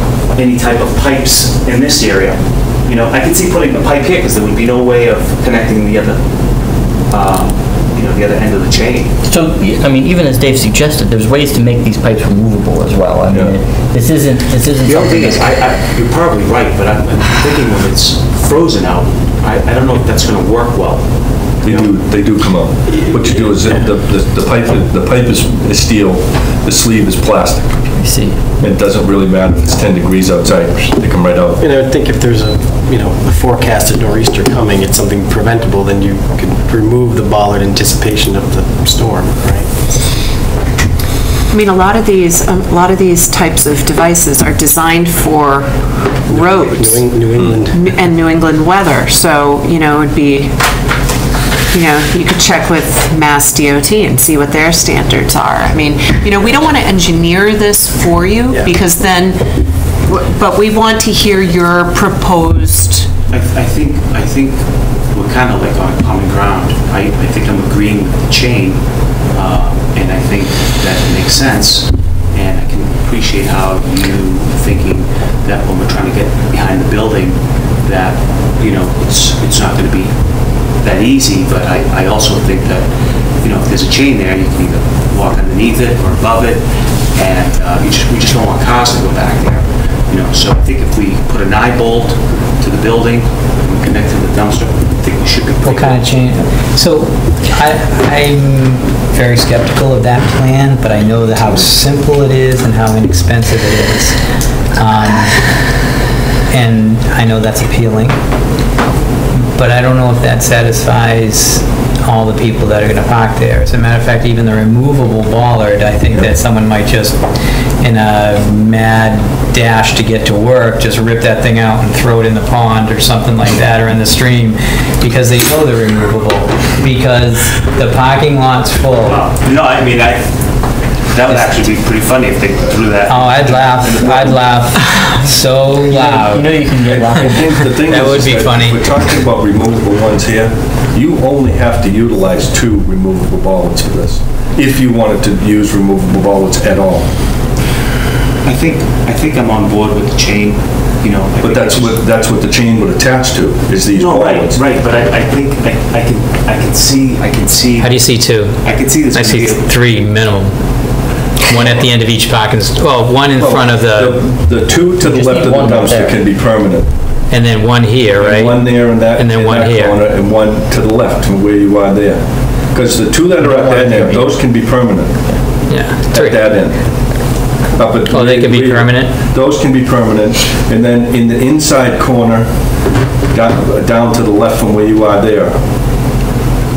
any type of pipes in this area. You know, I can see putting a pipe here, because there would be no way of connecting the other, um, you know, the other end of the chain. So, I mean, even as Dave suggested, there's ways to make these pipes removable as well. I mean, Yeah. it- this isn't, this isn't The only something thing is, I, I, you're probably right, but I'm I'm thinking when it's frozen out, I, I don't know if that's gonna work well. They do, they do come out. What you do is, the, the the pipe, the pipe is is steel, the sleeve is plastic. You see. It doesn't really matter if it's 10 degrees outside, they come right out. And I would think if there's a, you know, a forecasted nor'easter coming, it's something preventable, then you could remove the bollard in anticipation of the storm, right? I mean, a lot of these, um, a lot of these types of devices are designed for roads. New Eng- New England, and New England weather, so, you know, it'd be, you know, you could check with Mass DOT and see what their standards are. I mean, you know, we don't want to engineer this for you, Yeah. because then, but we want to hear your proposed, I, I think, I think we're kind of like on common ground. I, I think I'm agreeing with the chain, uh, and I think that makes sense. And I can appreciate how you thinking that when we're trying to get behind the building, that, you know, it's, it's not gonna be that easy, but I, I also think that, you know, if there's a chain there, you can either walk underneath it or above it, and, uh, you just, we just don't want cars to go back there, you know, so I think if we put an eye bolt to the building, and connect to the dumpster, I think we should be pretty What kind of change? So I, I'm very skeptical of that plan, but I know that how simple it is and how inexpensive it is. Um, And I know that's appealing, but I don't know if that satisfies all the people that are gonna park there. As a matter of fact, even the removable bollard, I think that someone might just, in a mad dash to get to work, just rip that thing out and throw it in the pond or something like that, or in the stream, because they know they're removable, because the parking lot's full. No, I mean, I, that would actually be pretty funny if they threw that. Oh, I'd laugh, I'd laugh so loud. You know you can get I rocket. think the thing That is would be funny. We're talking about removable ones here. You only have to utilize two removable bollards for this, if you wanted to use removable bollards at all. I think, I think I'm on board with the chain, you know. I But think that's it's- what, that's what the chain would attach to, is these No, right, bollards. right, but I, I think, I I can, I can see, I can see, How do you see two? I can see this. I see gonna be a- three minimum. One at the end of each parking, st- well, one in front of the, The the two to the Just left need of one the up dumpster there. can be permanent. And then one here, right? One there and that. And then in one that here. corner, And one to the left from where you are there. Because the two that are at that end, those can be permanent Yeah. at that end. Up at- Oh, they can be permanent? Those can be permanent. And then in the inside corner, down, down to the left from where you are there.